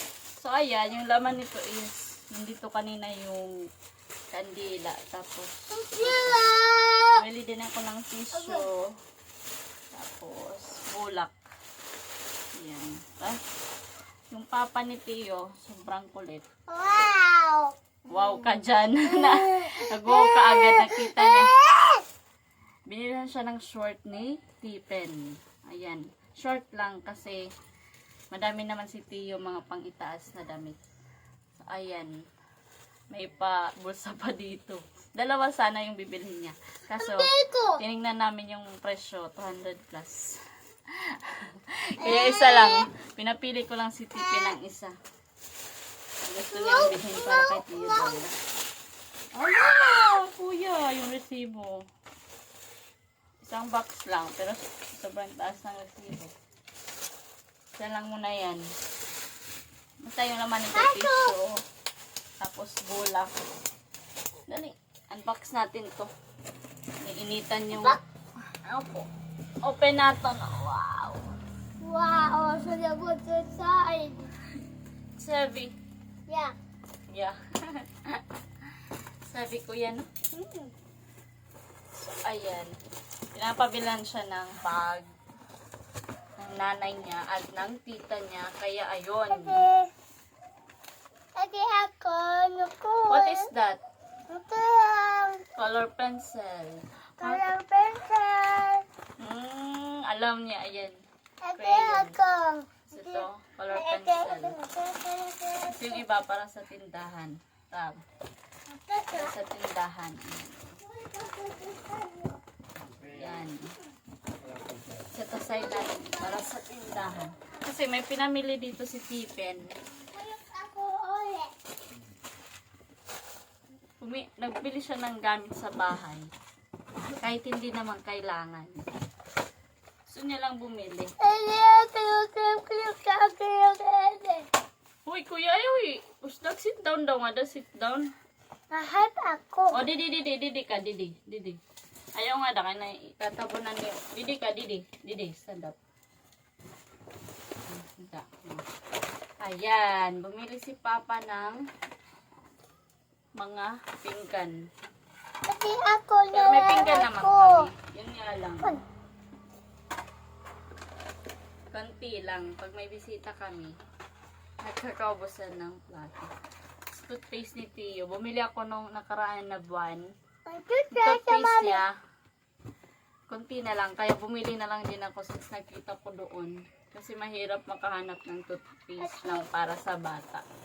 So, ayan. Yung laman nito is, nandito kanina yung kandila. Tapos! Bumili din ako ng tissue. Tapos, bulak. Yan. Ah, yung papa ni Tio, sobrang kulit. Wow! Wow ka dyan. na, nag-wow ka agad. Nakita niya. Binilhan siya ng short ni Tipen. Ayan. Short lang kasi madami naman si Tio mga pang-itaas na damit. So, ayan. May pa bulsa pa dito. Dalawa sana yung bibilhin niya. Kaso, tinignan namin yung presyo, 200 plus. Kaya isa lang. Pinapili ko lang si Tipi ng isa. Gusto niyang bilhin para kay Tio Dora. Ano, kuya, yung resibo. Isang box lang, pero sobrang taas ng resibo. Isa lang muna yan. Basta yung laman nito, tissue. Tapos bulak. Dali, unbox natin to. Iinitan yung... Ano po? Open natin. Wow. Wow! So the good side. Sabi. Yeah. Yeah. Sabi ko yan. Mm. So, ayan. Pinapabilan siya ng bag ng nanay niya at ng tita niya. Kaya ayun. Ate. Ate ako. Naku. What is that? Color pencil. Parang pencil. Hmm, alam niya. Ayan. Crayon. ako. Ito, color pencil. Ito yung iba para sa tindahan. Tab. Para sa tindahan. Yan. Set aside natin para sa tindahan. Kasi may pinamili dito si Tipen. Pumi nagbili siya ng gamit sa bahay. Kahit hindi naman kailangan. Gusto niya lang bumili. Uy, kuya, ay, uy. Usdag, sit down daw nga. Sit down. Mahal ako. O, didi, didi, didi ka, didi, didi. Ayaw nga, da, kaya na itatabunan niyo. Didi ka, didi, didi, stand up. Ayan, bumili si Papa ng mga pinggan. Ate ako na Pero may pinggan naman ako. kami. Yun nga lang. Konti lang. Pag may bisita kami, nagkakaubusan ng plato. Toothpaste ni Tio. Bumili ako nung nakaraan na buwan. Toothpaste mami. niya, konti na lang. Kaya bumili na lang din ako since nakita ko doon. Kasi mahirap makahanap ng toothpaste lang para sa bata.